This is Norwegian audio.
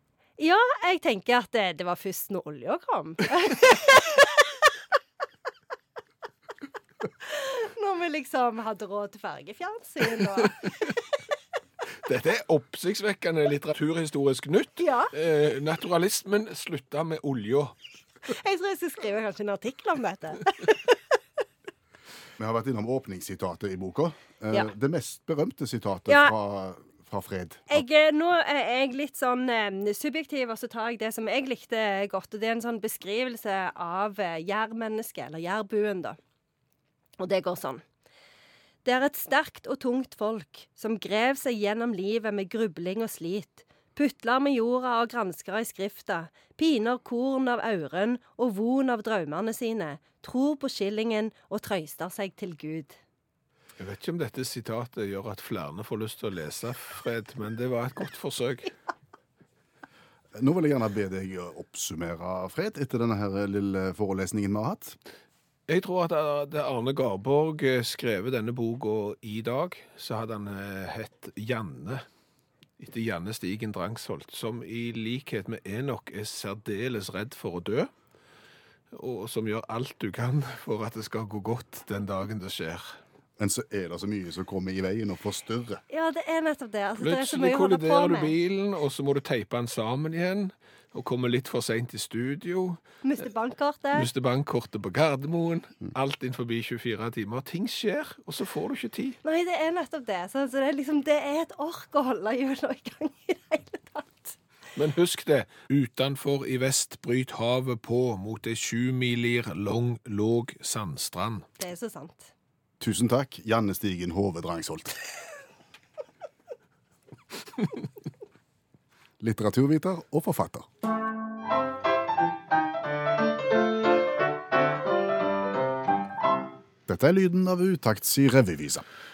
Ja, jeg tenker at det, det var først når olja kom. når vi liksom hadde råd til fargefjernsyn og Dette er oppsiktsvekkende litteraturhistorisk nytt. Ja. Eh, naturalismen slutta med olja. Jeg tror jeg skal skrive kanskje en artikkel om dette. Vi har vært innom åpningssitatet i boka. Eh, Ja. Det mest berømte sitatet Ja. fra, ta fred. Jeg, eh, nå er jeg litt sånn eh, subjektiv, og så tar jeg det som jeg likte godt. Og det er en sånn beskrivelse av eh, jærmennesket, eller jærbuen, da. Og det går sånn. Det er et sterkt og tungt folk som grev seg gjennom livet med grubling og slit. Putler med jorda og gransker i skrifta, piner korn av auren og von av drømmene sine, tror på skillingen og trøyster seg til Gud. Jeg vet ikke om dette sitatet gjør at flere får lyst til å lese, Fred, men det var et godt forsøk. Nå vil jeg gjerne be deg å oppsummere, Fred, etter denne her lille forelesningen vi har hatt. Jeg tror at da Arne Garborg eh, skrev denne boka i dag, så hadde han eh, hett Janne. Etter Janne Stigen Drangsholt, som i likhet med Enok er særdeles redd for å dø. Og som gjør alt du kan for at det skal gå godt den dagen det skjer. Men så er det så mye som kommer i veien og forstyrrer. Ja, det er nettopp det. Altså, det er så Plutselig mye å holde på kolliderer du med. bilen, og så må du teipe den sammen igjen. Og kommer litt for seint i studio. Mister bankkortet. Mister bankkortet på Gardermoen. Alt innenfor 24 timer. Ting skjer, og så får du ikke tid. Nei, det er nettopp det. Så, så det, er liksom, det er et ork å holde hjula i gang i det hele tatt. Men husk det, utenfor i vest bryt havet på mot ei sjumilir lang, låg sandstrand. Det er så sant. Tusen takk, Janne Stigen Hove Drangsholt. Litteraturviter og forfatter. Dette er lyden av utakts i revyvisa.